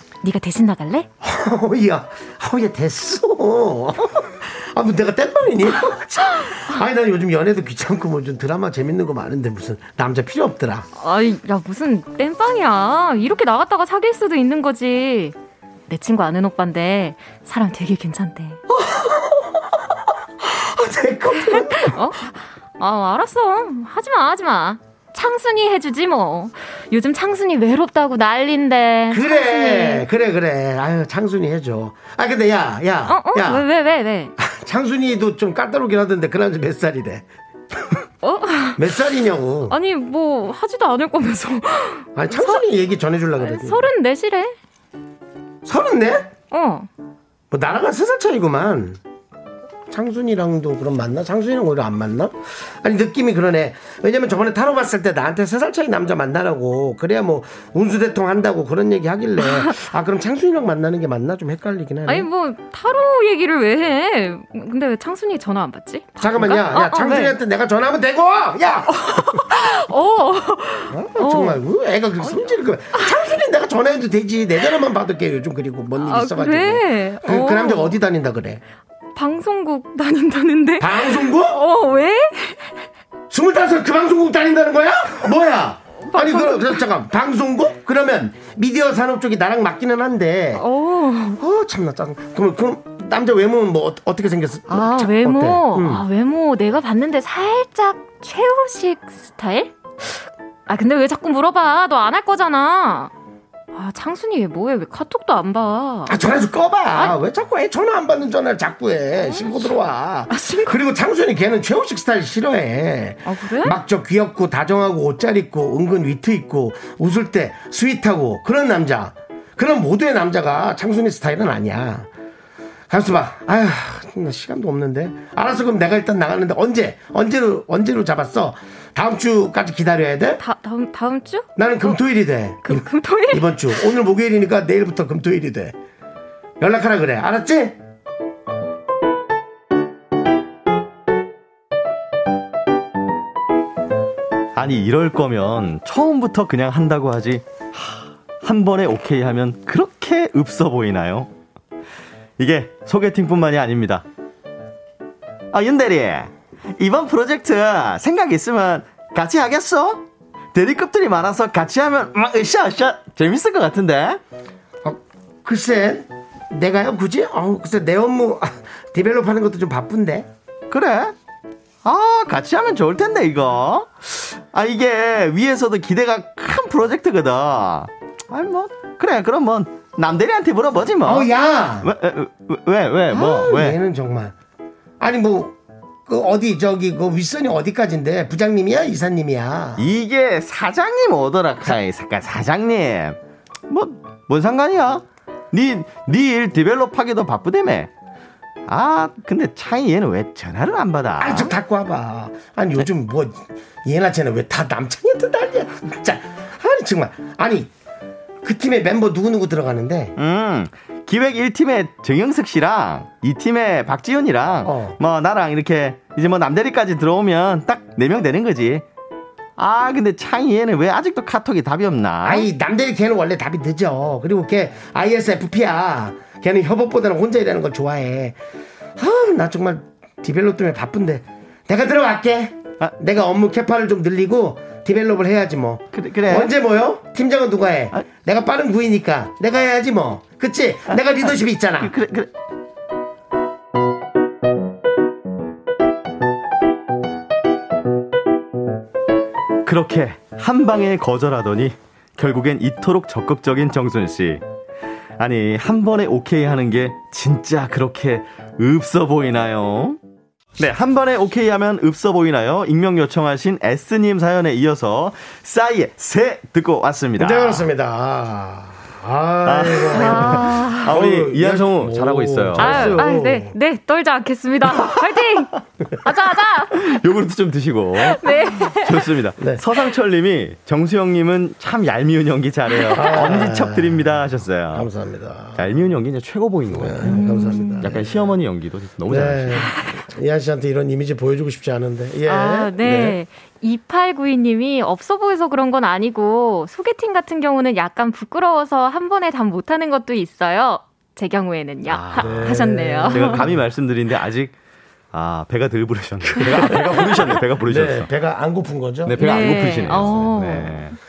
네가 대신 나갈래? 어이야, 어이야 됐어. 아, 뭐 내가 땜빵이니? 아니, 난 요즘 연애도 귀찮고 뭐 좀 드라마 재밌는 거 많은데 무슨 남자 필요 없더라. 아이, 야 무슨 땜빵이야. 이렇게 나갔다가 사귈 수도 있는 거지. 내 친구 아는 오빠인데 사람 되게 괜찮대. 내거 어? 아, 알았어. 하지 마, 하지 마. 창순이 해주지 뭐. 요즘 창순이 외롭다고 난린데. 그래, 그래, 그래. 아유, 창순이 해줘. 아, 근데 야, 야, 창순이. 어, 어? 야. 왜, 왜, 왜, 왜? 창순이도 좀 까다롭긴 하던데 그 남자 몇 살이래? 어? 몇 살이냐고. 아니, 뭐, 하지도 않을 거면서. 아니, 창순이 얘기 전해주려고 그랬지. 서른 넷이래. 서른 네? 어. 뭐 나랑 한 세 살 차이구만. 창순이랑도 그럼 만나? 창순이랑 오히려 안 만나? 아니 느낌이 그러네. 왜냐면 저번에 타로 봤을 때 나한테 세 살 차이 남자 만나라고 그래야 뭐 운수대통 한다고 그런 얘기 하길래 아 그럼 창순이랑 만나는 게 맞나 좀 헷갈리긴 하네. 아니, 뭐, 타로 얘기를 왜 해? 근데 왜 창순이 전화 안 받지? 잠깐만 야, 어, 야 어, 창순이한테 내가 전화하면 되고 야 어. 어, 정말 왜 애가 그렇게 성질이 그 창순이 내가 전화해도 되지 내 전화만 받을게 요즘 그리고 뭔 일 아, 있어가지고 그래? 그, 그 어. 남자가 어디 다닌다 그래 방송국 다닌다는데. 방송국? 어, 왜? 스물다섯 그 방송국 다닌다는 거야? 뭐야? 아니 그럼 저- 잠깐 방송국? 그러면 미디어 산업 쪽이 나랑 맞기는 한데 어, 어. 참나 짜증 그럼 그럼 남자 외모는 뭐 어, 떻게 생겼어? 아 참, 외모 어때? 음. 아 외모 내가 봤는데 살짝 최우식 스타일? 아 근데 왜 자꾸 물어봐 너 안 할 거잖아 아 창순이 얘 뭐해 왜 카톡도 안봐 아, 전화 좀 꺼봐. 왜 자꾸 애 전화 안 받는 전화를 자꾸 아, 해. 신고 들어와. 그리고 창순이 걔는 최우식 스타일 싫어해. 아, 그래? 막 저 귀엽고 다정하고 옷 잘 입고 은근 위트 있고 웃을 때 스윗하고 그런 남자. 그런 모두의 남자가 창순이 스타일은 아니야. 가만있어 봐. 아휴, 나 시간도 없는데. 알았어, 그럼 내가 일단 나가는데 언제? 언제로, 언제로 잡았어? 다음 주까지 기다려야 돼? 다, 다음 다음 주? 나는 금, 토, 일이 돼. 금, 금, 토, 일? 이번 주. 오늘 목요일이니까 내일부터 금, 토, 일이 돼. 연락하라 그래. 알았지? 아니 이럴 거면 처음부터 그냥 한다고 하지 하, 한 번에 오케이 하면 그렇게 없어 보이나요? 이게 소개팅뿐만이 아닙니다. 아 윤대리 이번 프로젝트 생각 있으면 같이 하겠어? 대리급들이 많아서 같이 하면 막 으쌰으쌰 재밌을 것 같은데? 어, 글쎄, 내가요, 굳이? 어, 글쎄, 내 업무, 디벨롭 하는 것도 좀 바쁜데. 그래? 아, 같이 하면 좋을 텐데, 이거. 아, 이게 위에서도 기대가 큰 프로젝트거든. 아니, 뭐, 그래, 그럼 뭐, 남대리한테 물어보지, 뭐. 어, 야! 왜, 왜, 왜, 왜, 뭐, 아, 왜? 얘는 정말. 아니, 뭐, 그, 어디, 저기, 그 윗선이 어디까지인데? 부장님이야? 이사님이야? 이게 사장님 오더라, 카이, 잠깐, 사장님. 뭐, 뭔 상관이야? 니, 니 일 디벨롭 하기도 바쁘다며. 아, 근데 차이 얘는 왜 전화를 안 받아? 아니, 저 갖고 와봐. 아니, 요즘 뭐, 얘나 쟤나 왜 다 남창이한테 난리야. 진짜. 아니, 정말. 아니, 그 팀에 멤버 누구누구 들어가는데, 음, 기획 1팀의 정영석 씨랑 2팀의 박지윤이랑 어. 뭐 나랑 이렇게 이제 뭐 남대리까지 들어오면 딱 4명 되는 네 거지. 아 근데 창희에는 왜 아직도 카톡이 답이 없나? 아이 남들이 걔는 원래 답이 늦어. 그리고 걔 ISFP야. 걔는 협업보다는 혼자 일하는 걸 좋아해. 아, 나 정말 디벨롭 때문에 바쁜데. 내가 들어갈게. 아. 내가 업무 캐파를 좀 늘리고 디벨롭을 해야지 뭐. 그래, 그래. 언제 뭐요? 팀장은 누가 해? 아. 내가 빠른 구이니까 내가 해야지 뭐. 그치? 내가 리더십이 있잖아. 그래 그래. 그렇게 한 방에 거절하더니 결국엔 이토록 적극적인 정순 씨. 아니 한 번에 오케이 하는 게 진짜 그렇게 없어 보이나요? 네, 한 번에 오케이 하면 없어 보이나요? 익명 요청하신 S님 사연에 이어서 싸이의 새 듣고 왔습니다. 네, 그렇습니다. 아이고. 아, 우리 어우, 이한성우 오. 잘하고 있어요. 잘했어요. 아유, 아유, 네, 네, 떨지 않겠습니다. 화이팅! 아자, 아자! 요구르트 좀 드시고. 네. 좋습니다. 네. 서상철 님이 정수영 님은 참 얄미운 연기 잘해요. 엄지척 드립니다 하셨어요. 감사합니다. 아. 얄미운 연기 이제 최고 보인 거예요. 네, 감사합니다. 약간 시어머니 연기도 너무 네. 잘하시죠. 이한 씨한테 이런 이미지 보여주고 싶지 않은데. 예. 아, 네. 2892님이 없어 보여서 그런 건 아니고 소개팅 같은 경우는 약간 부끄러워서 한 번에 답 못하는 것도 있어요. 제 아, 경우에는요. 하, 하셨네요. 제가 감히 말씀드리는데 아직 아 배가 덜 부르셨네. 배가, 배가 부르셨네. 배가 네. 부르셨어. 네, 배가 안 고픈 거죠? 네. 배가 안 네. 고프시네요. 어.